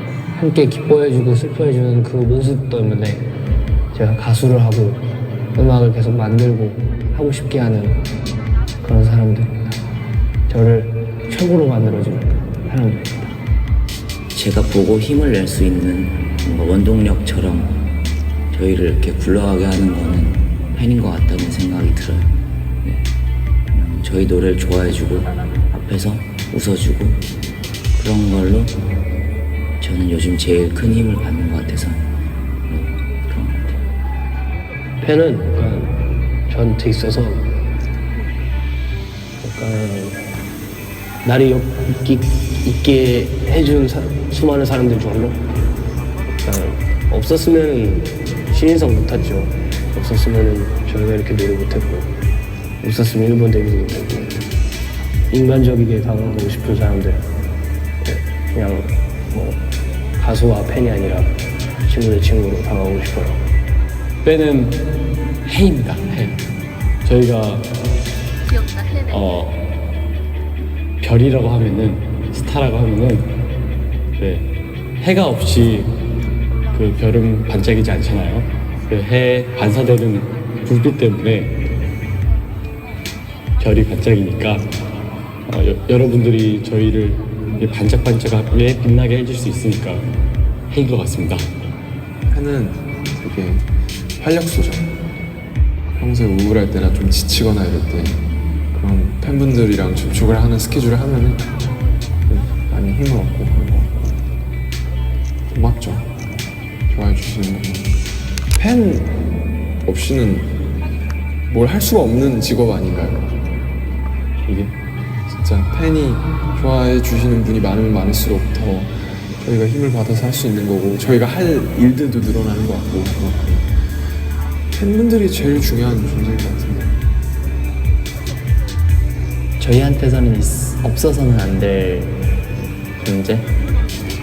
함께 기뻐해주고 슬퍼해주는 그 모습 때문에 제가 가수를 하고 음악을 계속 만들고 하고 싶게 하는 그런 사람들입니다. 저를 최고로 만들어주는 사람들입니다. 제가 보고 힘을 낼 수 있는 원동력처럼 저희를 이렇게 굴러가게 하는 거는 팬인 것 같다는 생각이 들어요. 네. 그냥 저희 노래를 좋아해주고 앞에서 웃어주고 그런 걸로 저는 요즘 제일 큰 힘을 받는 것 같아서 네, 그런 것 같아요. 팬은 저한테 있어서 약간 여- 있기, 있게 해준 사- 수많은 사람들 약간 없었으면 신인상 못했죠. 없었으면 저희가 이렇게 노래 못했고 없었으면 일본 데뷔도 못했고 인간적이게 다가가고 싶은 사람들 네, 그냥 뭐 가수와 팬이 아니라 친구 대 친구로 다가가고 싶어요. 빼는 해입니다. 해. 저희가 귀엽다 해네 어 별이라고 하면은 스타라고 하면은 네, 해가 없이 그 별은 반짝이지 않잖아요. 그해 반사되는 불빛 때문에 별이 반짝이니까 어, 여, 여러분들이 저희를 반짝반짝하게 빛나게 해줄 수 있으니까 해인 것 같습니다. 팬은 되게 활력소죠. 평소에 우울할 때나 좀 지치거나 이럴 때 그런 팬분들이랑 접촉을 하는 스케줄을 하면은 팬 없이는 뭘 할 수가 없는 직업 아닌가요? 이게 진짜 팬이 좋아해 주시는 분이 많으면 많을수록 더 저희가 힘을 받아서 할 수 있는 거고 저희가 할 일들도 늘어나는 것 같고 그만큼 팬분들이 제일 중요한 존재인 것 같은데 저희한테서는 있- 없어서는 안 될 존재?